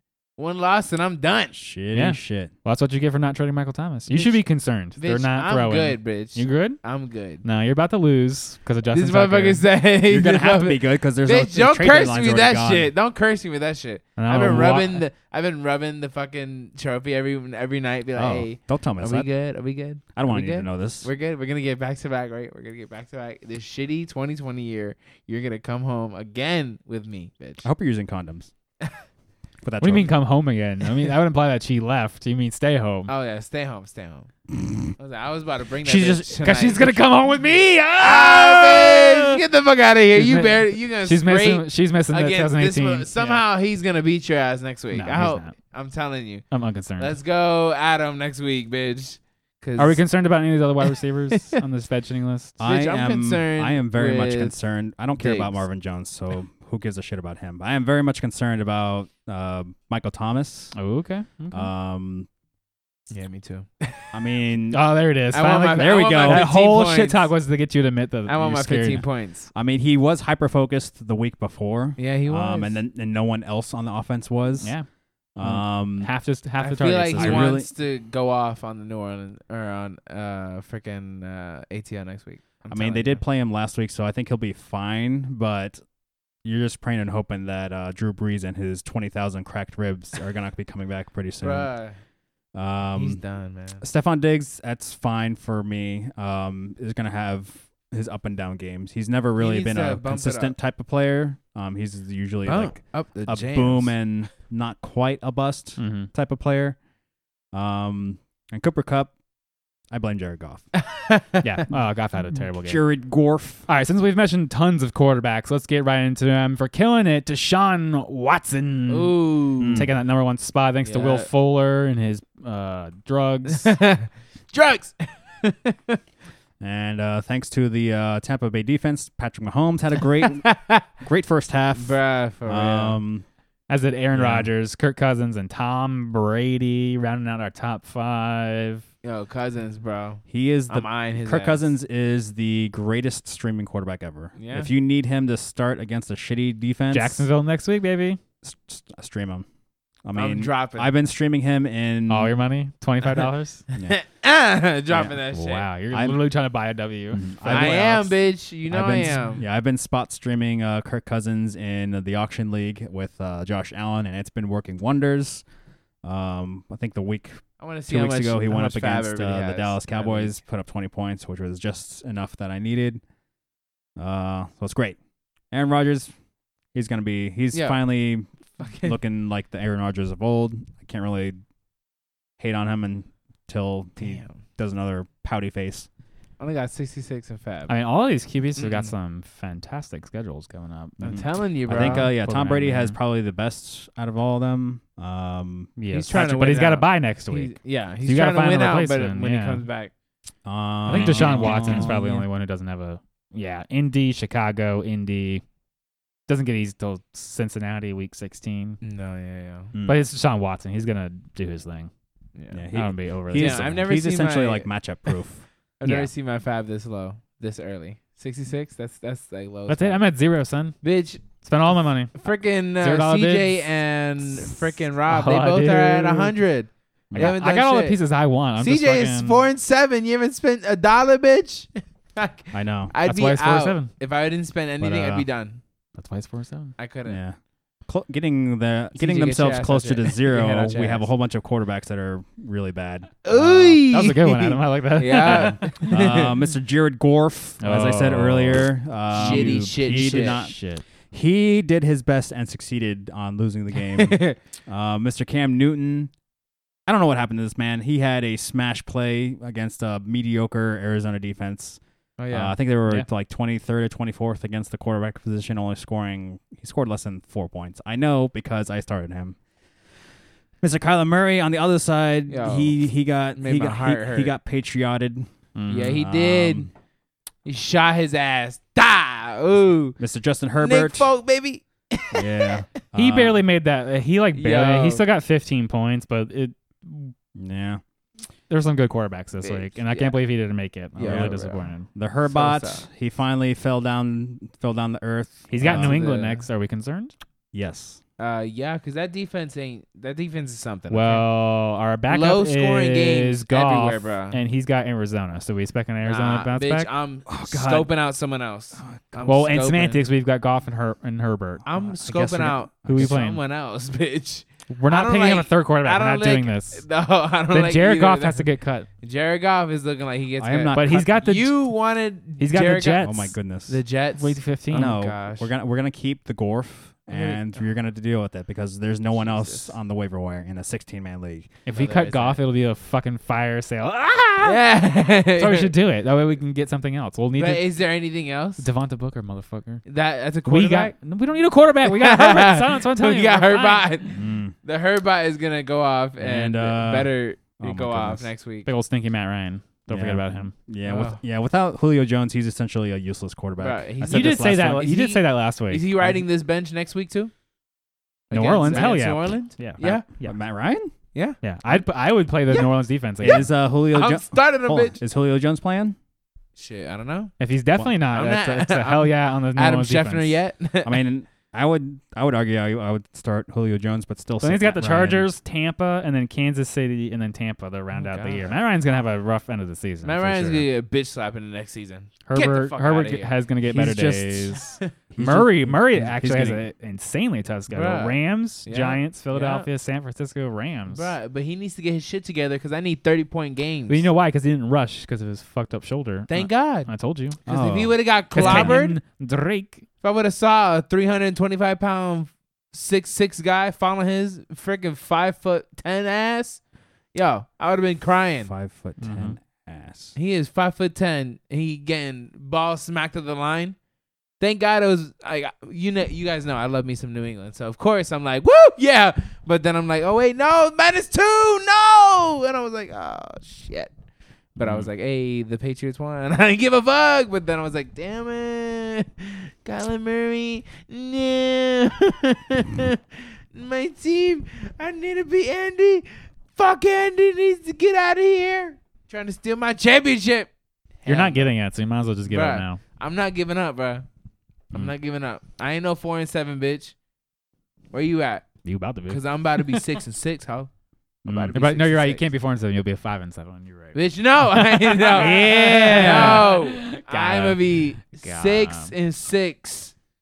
One loss and I'm done. Shitty Yeah. shit. Well, that's what you get for not trading Michael Thomas. You should be concerned. They're Bitch, not I'm throwing. good, bitch. You good? I'm good. No, you're about to lose because of Justin this Tucker. motherfucker said You're gonna have to be good because there's Bitch, no don't trade deadline's curse me with already that gone. shit. Don't curse me with that shit. And I I've don't been know why- rubbing the I've been rubbing the fucking trophy every every night. Be like, Oh, hey, don't tell are me this. we I, good? Are we good? I don't Are want we you to good? know this. We're good. We're gonna get back to back, right? We're gonna get back to back. This shitty 2020 year, you're gonna come home again with me, bitch. Oh. I hope you're using condoms. For that What do you trophy. mean come home again? I mean, that would imply that she left. You mean stay home? Oh yeah, stay home, stay home. I was, like, I was about to bring that. she's bitch just because she's gonna tonight. come home with me. Ah, Ah! bitch, get the fuck out of here. She's you mi- barely you gonna She's scrape missing. She's missing the against this 2018. one. Somehow he's gonna beat your ass next week. No, I he's hope. not. I'm telling you. Yeah. I'm unconcerned. Let's go, Adam, next week, bitch. 'Cause- Are we concerned about any of the other wide receivers on this fetching list? I Bitch, I'm am concerned I am very much with concerned. I don't care about Diggs. Marvin Jones, so who gives a shit about him? I am very much concerned about uh, Michael Thomas. Oh, okay. okay. Um, yeah, me too. I mean, oh, there it is. I want Finally- my- there I we want go. my That 15 whole points. shit talk was to get you to admit that I want you're my scared. 15 points. I mean, he was hyper focused the week before, Yeah, he was. um, and then and no one else on the offense was. Yeah, Mm-hmm. Um, half just half I the feel targets. like this he I year. really- wants to go off on the New Orleans or on uh freaking uh ATL next week. I'm I mean, telling they did you. play him last week, so I think he'll be fine. But you're just praying and hoping that uh, Drew Brees and his twenty thousand cracked ribs are gonna be coming back pretty soon. Bruh, Um, he's done, man. Stefan Diggs, that's fine for me. Um, is gonna have his up and down games. He's never really needs been to a uh, bump it up. consistent type of player. Um, he's usually like up the Hmm. a jams. boom and not quite a bust Mhm. type of player. Um, and Cooper Cup, I blame Jared Goff. Yeah. Oh, Goff had a terrible game. Jared Gorf. All right, since we've mentioned tons of quarterbacks, let's get right into them. For killing it, Deshaun Watson Ooh. taking that number one spot thanks to Will Yeah. Fuller and his uh, drugs. Mm. Drugs. And uh, thanks to the uh, Tampa Bay defense, Patrick Mahomes had a great, great first half. Bruh, for real. Um, As did Aaron Yeah. Rodgers, Kirk Cousins, and Tom Brady, rounding out our top five. Yo, cousins, bro. he is the I'm eyeing his Kirk ass. Cousins is the greatest streaming quarterback ever. Yeah. If you need him to start against a shitty defense, Jacksonville next week, baby. s- s- uh, stream him. I I am mean, dropping. Oh, I've been streaming him Mm. in. All your money, twenty five dollars. yeah. Ah, dropping that shit. wow, you're I'm- literally trying to buy a W. Mhm. for the I am, playoffs. bitch. You know I've I been, am. Yeah, I've been spot streaming uh, Kirk Cousins in the auction league with uh, Josh Allen, and it's been working wonders. Um, I think the week I want to see two how weeks much, ago he how went much up fab against everybody uh, the has Dallas that week. Cowboys, put up 20 points, which was just enough that I needed. Uh, so it's great. Aaron Rodgers, He's gonna be. He's Yeah. finally Fucking looking like the Aaron Rodgers of old. I can't really hate on him until he damn. does another pouty face. Only got 66 in Fab. I mean, all of these QBs have got Mm-mm. some fantastic schedules going up. I'm Mhm. telling you, bro. I think uh, yeah, Poor Tom man, Brady has yeah. probably the best out of all of them. Um, Yeah, He's trying to but win he's got to out. buy next He's- week. yeah, he's you gotta trying to find win a out, but replacement, when he yeah. comes back, I think Mm-hmm. Deshaun Watson is um, probably the yeah. only one who doesn't have a yeah. Indy, Chicago, Indy doesn't get easy till Cincinnati week sixteen. no, yeah, mm. But it's Deshaun Watson. He's gonna do his thing. yeah, Yeah, He, He- I would be over. he's, this. Yeah, I've never he's seen essentially my- like matchup proof. I've yeah. never seen my Fab this low, this early. 66. That's that's like low. That's it. I'm at zero, son. bitch. Spent all my money. Freaking Zero uh, dollar CJ bids. and freaking Rob, they Oh, both are at dude. 100. I They got, haven't I done got all the shit. pieces I want. I'm just CJ is fucking- four and seven. You haven't spent a dollar, bitch. Fuck. I know. I'd That's be why it's four oh out. seven. If I didn't spend anything, I'd uh, be done. That's why it's oh four seven. I couldn't. Yeah. Cl- getting the It's getting easy to get your themselves ass out closer your- to your head zero, out your we have a ass. whole bunch of quarterbacks that are really bad. Ooh, That was a good one, Adam. I like that. yeah. Uh, Mr. Jared Gorf, as I said Oh. earlier, um, Shitty you- shit, He shit. did not. Shit. He did his best and succeeded on losing the game. uh, Mr. Cam Newton, I don't know what happened to this man. He had a smash play against a mediocre Arizona defense. oh Uh, yeah. I think they were Yeah. like 23rd or 24th against the quarterback position, only scoring, he scored less than four points. I know because I started him. Mr. Kyler Murray on the other side, Yo, he he got made he my got heart he, he hurt. got patrioted. yeah, Mhm. he did. Um, He shot his ass. Die. Ooh. Mr. Justin Herbert, Nick Folk, baby. yeah, He Uh, barely made that. uh, He like barely. He Yo. still got 15 points, but it yeah. there were some good quarterbacks this Bitch, week, and I yeah. can't believe he didn't make it. I'm Yeah, really bro. disappointed. The Herbot, sad. he finally fell down fell down the earth. He's got Uh, New England the- next. Are we concerned? Yes, Uh, yeah, because that defense ain't that defense is something. okay? Well, our backup Low scoring is games golf, everywhere, bro. and he's got Arizona. So we expect an Arizona Nah, bounce bitch, back. I'm Oh, God. Oh, scoping out someone else. I'm well, in scoping- semantics, we've got golf and Her and Herbert. I'm I guess scoping we're not- out who we playing. someone else, bitch. We're not don't picking up a like- third quarterback. I We're don't not doing like- this. No, I don't. Then like Jared either Goff of has to them. get cut. Jared Goff is looking like he gets. I am cut. not But he's cut- got the you wanted. he's got the Jared Goff- Jets. Oh my goodness. The Jets. Week 15. no, gosh. we're gonna we're gonna keep the Gorf, We're gonna- and you're gonna have to deal with it because there's no one else Jesus. on the waiver wire in a 16 man league. If we No, there cut isn't. Goff, it'll be a fucking fire sale. Ah! Yeah. So we should do it. That way we can get something else. We'll need But to, is there anything else? Devonta Booker, motherfucker. That that's a We quarterback. got. no, We don't need a quarterback. We got Herbert. Son, that's what I'm telling we you. got We're fine. Herbot. The Herbot is gonna go off and, And, uh, better oh my go off goodness. next week. Big old stinky Matt Ryan. Don't forget Yeah. about him. Yeah, with, Ugh. yeah. Without Julio Jones, he's essentially a useless quarterback. Right, he's- I said You this did say last that. time. la- Is You did he- say that last week. Is he riding this bench next week too? New Against- Orleans? Hell against yeah. New Orleans. Yeah. Yeah. Yeah. Matt Ryan Yeah. I'd. pu- I would play the Yeah. New Orleans defense. again. is uh, Julio I'm Jones. starting Oh. a bitch. Is Julio Jones playing? Shit, I don't know. If he's definitely not, I'm that's a, not- it's a hell yeah on the New Adam Orleans Scheffner defense. yet? I mean, I would I would argue I, I would start Julio Jones, but still. So then he's sit got the Matt Ryan. Chargers, Tampa, and then Kansas City, and then Tampa to round Oh, out God. the year. Matt Ryan's gonna have a rough end of the season. Matt for Ryan's sure. gonna get a bitch slap in the next season. Get the Herbert fuck Herbert outta here. has gonna get He's better just- days. He's just- Murray Murray he's- he's actually has getting- an insanely tough schedule. Bruh. Rams, Yeah. Giants, Philadelphia, San Francisco Rams. Bruh, but he needs to get his shit together because I need thirty point games. But you know why? Because he didn't rush because of his fucked up shoulder. Thank I, God. I told you. Because Oh. if he would have got 'Cause clobbered, Kenyon Drake. if I would have saw a three hundred and twenty five pound six six guy following his freaking five foot ten ass, yo, I would have been crying. five foot 10 Mhm. ass. He is five foot ten. He getting ball smacked at the line. Thank God it was like you know you guys know I love me some New England, so of course I'm like woo yeah. But then I'm like oh wait no minus two no, and I was like oh shit. But I was like hey the Patriots won. I didn't give a fuck. But then I was like damn it, Kyler Murray no. My team I need to be Andy. Fuck Andy needs to get out of here. Trying to steal my championship. You're Hell not getting it, so you might as well just give up Bruh. now. I'm not giving up, bro. I'm Mm. not giving up. I ain't no four and seven, bitch. Where you at? You about to be. Mm. Because I'm about to be six and six, ho. I'm about to be But Hmm. no, six you're and right. You six. can't be four and seven. You'll be a five and seven. You're right. Bitch, no. I ain't, no. Yeah. No. Got I'm him. going to be Got six him. Hmm. and six.